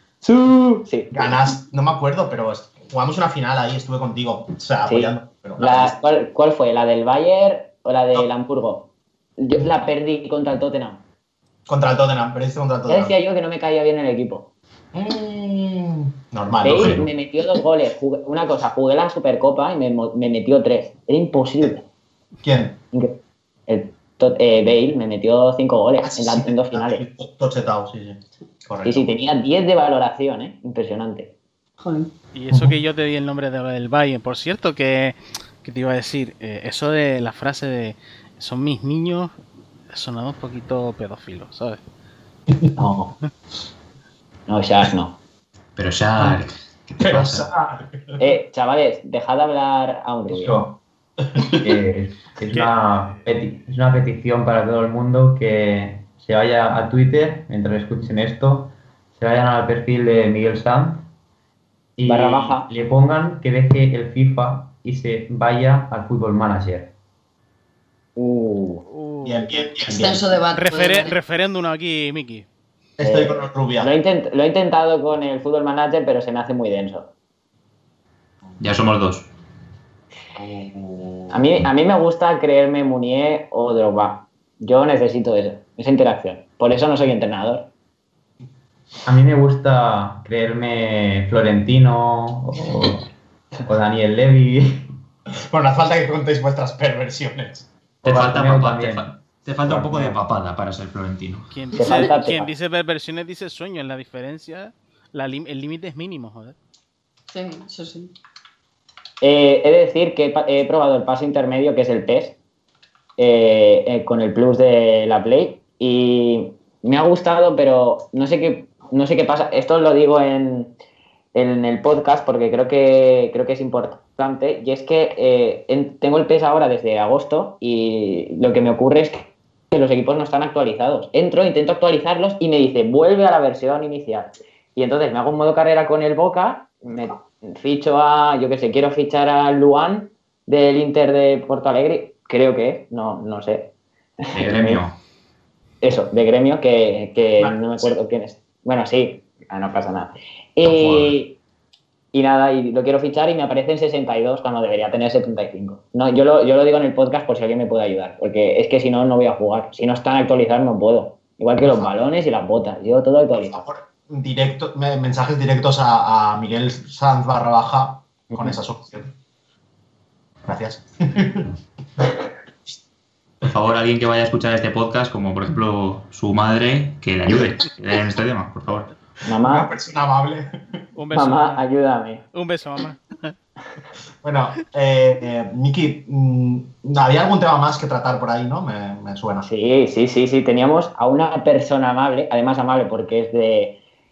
Sí. Ganas, no me acuerdo, pero jugamos una final ahí, estuve contigo, o sea, Sí. apoyando. Pero La- ¿cuál, cuál fue? ¿La del Bayern o la del No. Hamburgo? Yo la perdí contra el Tottenham. Contra el Tottenham, perdiste contra el Ya Tottenham. decía yo que no me caía bien el equipo. Mm, normal, Bale me metió dos goles. Jugué- una cosa, jugué la Supercopa y me, metió tres. Era imposible. ¿Quién? El eh, Bale me metió cinco goles en, la- en dos finales. Tochetao, sí, sí. Correcto. Sí, sí, tenía 10 de valoración, ¿eh? Impresionante. Joder. Y eso que yo te di el nombre de- del Bayern. Por cierto, que, que te iba a decir, eh, eso de la frase de son mis niños, sonaba un poquito pedófilo, ¿sabes? No. No, Shaq, no. Pero Shark, ¿qué te Pero, pasa? Eh, chavales, dejad de hablar a un rubio. Eh, es, una es una petición para todo el mundo que se vaya a Twitter mientras escuchen esto, se vayan al perfil de Miguel Sanz y Barra baja. le pongan que deje el FIFA y se vaya al Fútbol Manager. Uh, Uh, bien, bien, referéndum aquí, Miki. Estoy Eh, con los rubia. lo, he intent- lo he intentado con el Fútbol Manager, pero se me hace muy denso. Ya somos dos. A mí, a mí me gusta creerme Munier o Drogba. Yo necesito eso, esa interacción. Por eso no soy entrenador. A mí me gusta creerme Florentino o, o Daniel Levy. Bueno, no hace falta que contéis vuestras perversiones. Te falta, papa- te, fa- te falta un poco de papada para ser florentino. Quien dice, falta- quien dice perversiones dice sueño. La diferencia, la lim- el límite es mínimo, joder. Sí, eso sí. Eh, he de decir que he, probado el paso intermedio, que es el PES, eh, eh, con el plus de la Play, y me ha gustado, pero no sé qué, no sé qué pasa. Esto lo digo en, en el podcast porque creo que, creo que es importante, y es que eh, en- tengo el PES ahora desde agosto y lo que me ocurre es que los equipos no están actualizados. Entro, intento actualizarlos y me dice, vuelve a la versión inicial. Y entonces me hago un modo carrera con el Boca, me ficho a, yo qué sé, quiero fichar a Luan del Inter de Porto Alegre, creo que, no, no sé. De gremio. Eso, de gremio, que, que no me sí. acuerdo quién es. Bueno, sí, ah, no pasa nada. Y, y nada, y lo quiero fichar y me aparece en 62 cuando debería tener 75. No, yo lo, yo lo digo en el podcast por si alguien me puede ayudar, porque es que si no, no voy a jugar. Si no están actualizados, no puedo. Igual que los balones y las botas, yo todo Por actualizado. favor, directo, me- mensajes directos a, a Miguel Sanz barra baja con esa solución. Gracias. Por favor, alguien que vaya a escuchar este podcast, como por ejemplo su madre, que le ayude en este tema, por favor. Una Mamá, persona amable. Un beso, mamá, mamá. ayúdame. Un beso, mamá. Bueno, eh, eh, Miki, mm, ¿había algún tema más que tratar por ahí, no? Me, me suena. Sí, sí, sí, sí. Teníamos a una persona amable, además amable porque es de,